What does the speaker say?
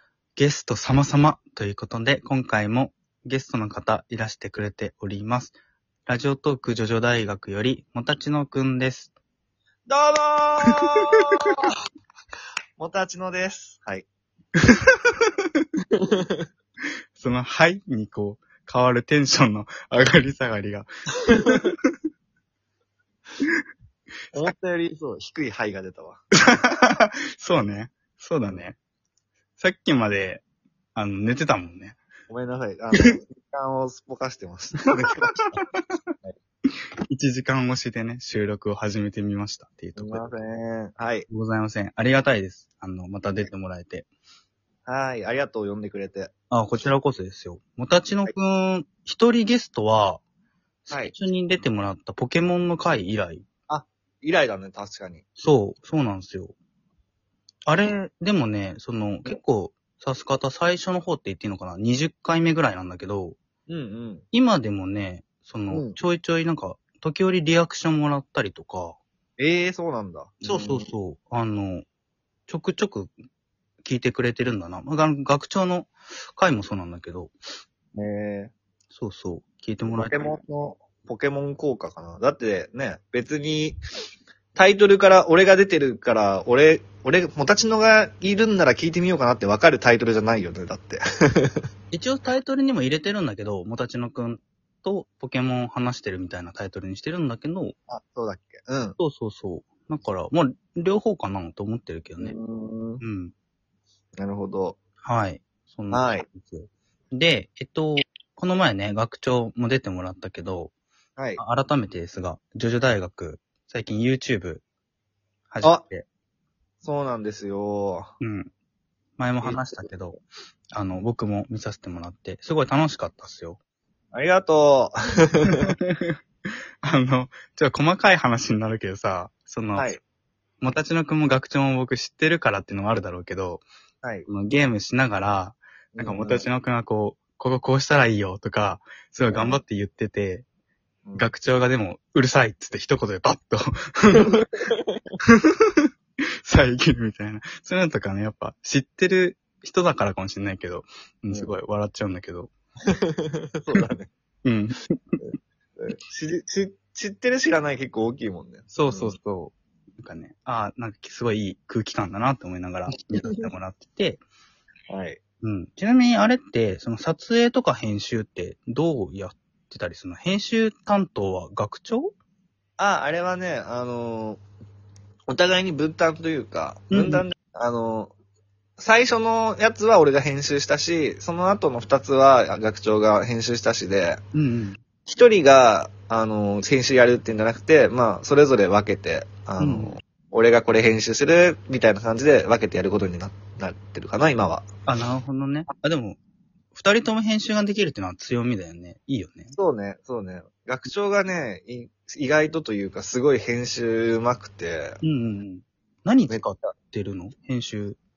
ゲスト様様ということで、今回もゲストの方いらしてくれております。ラジオトークジョジョ大学より、もたちのくんです。どうも ーもたちのです。はい。その、はいにこう、変わるテンションの上がり下が りが。思ったより、そう、低いハイが出たわ。そうね。そうだね。さっきまで、あの、寝てたもんね。ごめんなさい。 あの、時間をすっぽかしてます。 1時間越しでね、収録を始めてみましたっていうすとみころません。はい。でございません。ありがたいです。あの、また出てもらえて。はい。ありがとう、呼んでくれて。あ、こちらこそですよ。もたちのくん、一人ゲストは、は最い初に出てもらったポケモンの回以来。以来だね、確かに。そう、そうなんですよ。あれ、でもね、その、結構、さす方最初の方って言っていいのかな ?20 回目ぐらいなんだけど、うんうん。今でもね、その、うんちょいちょいなんか、時折リアクションもらったりとか、ええー、そうなんだ。そうそうそう、あの、ちょくちょく聞いてくれてるんだな。まああの学長の回もそうなんだけど、うん。えそうそう、聞いてー、もらポえてケる。モンの、ポケモン効果かな。だってね、別に、タイトルから俺が出てるから、俺、俺、もたちのがいるんなら聞いてみようかなってわかるタイトルじゃないよね、だって。一応タイトルにも入れてるんだけど、もたちのくんとポケモンを話してるみたいなタイトルにしてるんだけど、あ、そうだっけ。うん。そうそうそう。だから、まあ、両方かなと思ってるけどね。うーんうん。なるほど。はい。そんな感じですよ。で、えっと、この前ね、学長も出てもらったけど、はい。あ改めてですが、ジョジョ大学、最近 YouTube 始めあて、そうなんですよ。うん。前も話したけど、あの、僕も見させてもらって、すごい楽しかったっすよ。ありがと。あの、ちょ、細かい話になるけどさ、そうの、はい。もたちのくんも学長も僕知ってるからっていうのもあるだろうけど、はい。このゲームしながら、なんかもたちのくんがこう、こここうしたらいいよとか、すごい頑張って言ってて、うん、学長がでも、うるさいっつって一言でバッ と遮るみたいな。そういうのとかね、やっぱ知ってる人だからかもしれないけど、うん、すごい笑っちゃうんだけど。 そうだね。うん。知知知ってる知らない結構大きいもんね。そうそうそう。なんかね、ああ、なんかすごいいい空気感だなって思いながら見といてもらってて、うん。はい。うん。ちなみにあれって、その撮影とか編集ってどうやってたりするの編集担当は学長あ、あれはね、あのーお互いに分担というか、うん分担、あのー最初のやつは俺が編集したし、その後の二つは学長が編集したしで、うんうん。一人が、あの、編集やるっていうんじゃなくて、まあ、それぞれ分けて、あの、うん俺がこれ編集する、みたいな感じで分けてやることにななってるかな、今は。あ、なるほどね。あ、でも、二人とも編集ができるってのは強みだよね。いいよね。そうね、そうね。学長がね、い意外とというか、すごい編集うまくて、うんうんうん。何使ってるの編集。